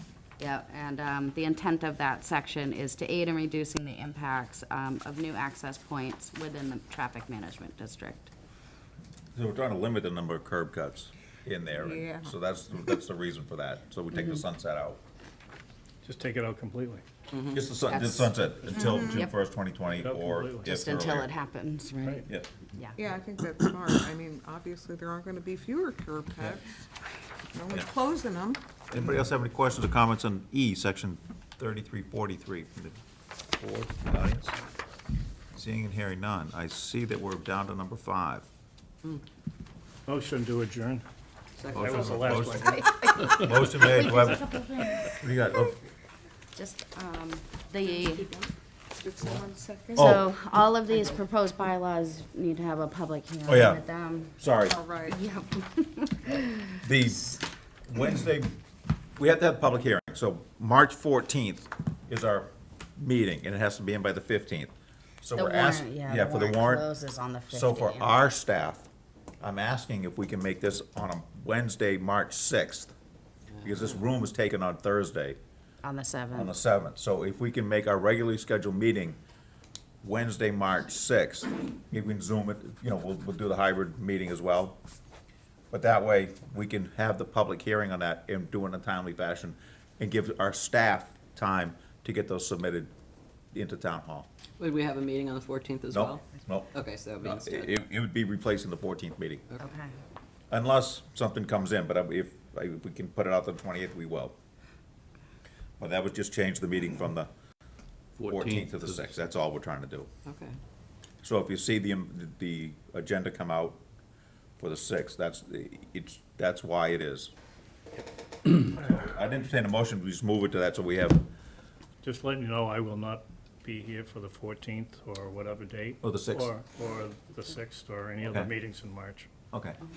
Yep, and um, the intent of that section is to aid in reducing the impacts um, of new access points within the traffic management district. So we're trying to limit the number of curb cuts in there, and Yeah. so that's, that's the reason for that, so we take Mm-hmm. the sunset out. Just take it out completely. Just the sun, just That's- Mm-hmm. sunset, until June Yep. first, twenty twenty, Yep, or completely. if Just until earlier. it happens, right? Right. Yeah, Yeah. Yeah, I think that's smart. I mean, obviously, there aren't gonna be fewer curb cuts. No one's Yeah. closing them. anybody else have any questions or comments on E, section thirty-three forty-three from the board, from the audience? Seeing and hearing none, I see that we're down to number five. Motion to adjourn. That was the last one. one. Motion made, do I have- what do you got? Oh, Just um, the, Did someone second? Oh. so all of these proposed bylaws need to have a public hearing Oh, yeah. with them. Sorry, All right. Yep. the Wednesday, we have to have public hearing, so March fourteenth is our meeting, and it has to be in by the fifteenth. So The we're asked, warrant, yeah, yeah, the for the warrant warrant. closes on the So for 15th. our staff, I'm asking if we can make this on a Wednesday, March sixth, because this room was taken on Thursday, On the on the 7th. seventh. So if we can make our regularly scheduled meeting Wednesday, March sixth, we can zoom it, you know, we'll, we'll do the hybrid meeting as well. But that way, we can have the public hearing on that and do it in a timely fashion and give our staff time to get those submitted into town hall. Would we have a meeting on the fourteenth as No, well? no. Okay, so that would be No, instead. It, it would be replacing the fourteenth meeting, Okay. unless something comes in, but if, if we can put it out the twentieth, we will. But that would just change the meeting from the fourteenth to the sixth, that's all we're trying to do. Okay. So if you see the, um, the agenda come out for the sixth, that's, the it's, that's why it is. I'd entertain a motion, we just move it to that, so we have, Just letting you know, I will not be here for the fourteenth or whatever date. Or the 6th. Or, or the sixth, or any other Okay. meetings in March. okay.